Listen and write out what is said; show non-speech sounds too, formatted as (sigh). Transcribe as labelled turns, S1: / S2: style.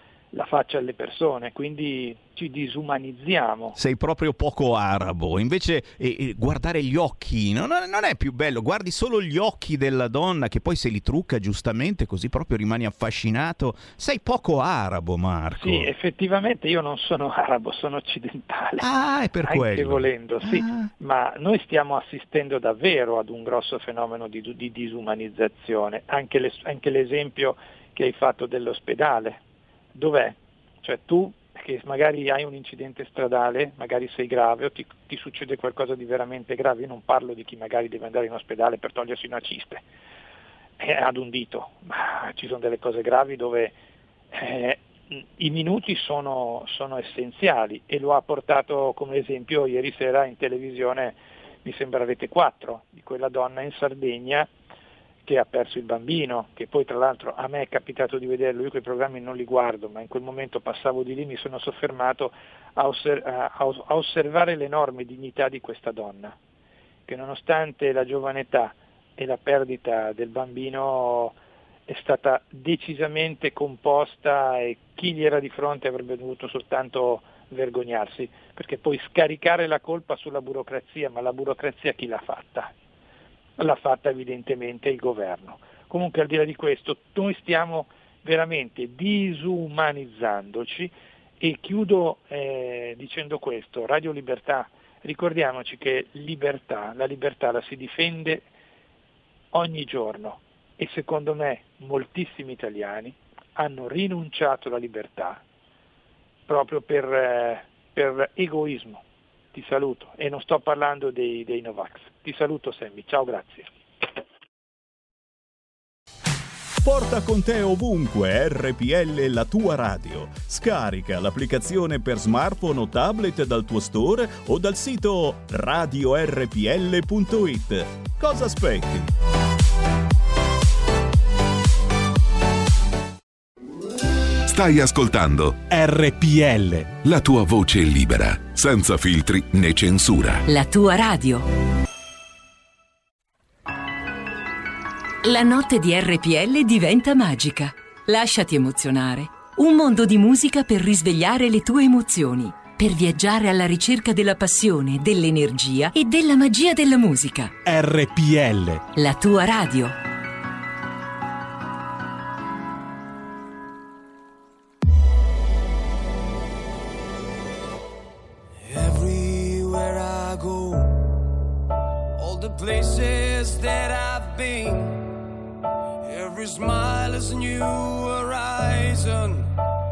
S1: la faccia alle persone, quindi ci disumanizziamo.
S2: Sei proprio poco arabo, invece eh, guardare gli occhi non, non, è più bello, guardi solo gli occhi della donna che poi se li trucca giustamente così proprio rimani affascinato. Sei poco arabo Marco.
S1: Sì, effettivamente io non sono (laughs) arabo, sono occidentale.
S2: Ah, è per
S1: anche
S2: quello.
S1: volendo, sì, ah. ma noi stiamo assistendo davvero ad un grosso fenomeno di, di disumanizzazione, anche, le, anche l'esempio che hai fatto dell'ospedale dov'è? Cioè tu che magari hai un incidente stradale, magari sei grave o ti, ti, succede qualcosa di veramente grave, io non parlo di chi magari deve andare in ospedale per togliersi una ciste eh, ad un dito, ma ci sono delle cose gravi dove eh, i minuti sono, sono, essenziali e lo ha portato come esempio ieri sera in televisione, mi sembra Rete 4, di quella donna in Sardegna che ha perso il bambino, che poi tra l'altro a me è capitato di vederlo, io quei programmi non li guardo, ma in quel momento passavo di lì, mi sono soffermato a, osser- a, osservare l'enorme dignità di questa donna, che nonostante la giovane età e la perdita del bambino è stata decisamente composta e chi gli era di fronte avrebbe dovuto soltanto vergognarsi, perché poi scaricare la colpa sulla burocrazia, ma la burocrazia chi l'ha fatta? L'ha fatta evidentemente il governo. Comunque al di là di questo, noi stiamo veramente disumanizzandoci e chiudo eh, dicendo questo, Radio Libertà, ricordiamoci che libertà, la libertà la si difende ogni giorno e secondo me moltissimi italiani hanno rinunciato alla libertà proprio per, eh, per egoismo. Ti saluto e non sto parlando dei, dei Novax. Ti saluto Sammy, ciao, grazie.
S2: Porta con te ovunque RPL la tua radio. Scarica l'applicazione per smartphone o tablet dal tuo store o dal sito radiorpl.it. Cosa aspetti?
S3: Stai ascoltando
S4: RPL.
S3: la tua voce libera, senza filtri né censura.
S5: La tua radio. La notte di RPL diventa magica. Lasciati emozionare. Un mondo di musica per risvegliare le tue emozioni. Per viaggiare alla ricerca della passione, dell'energia e della magia della musica.
S4: RPL.
S5: La tua radio.
S6: Places that I've been, every smile is a new horizon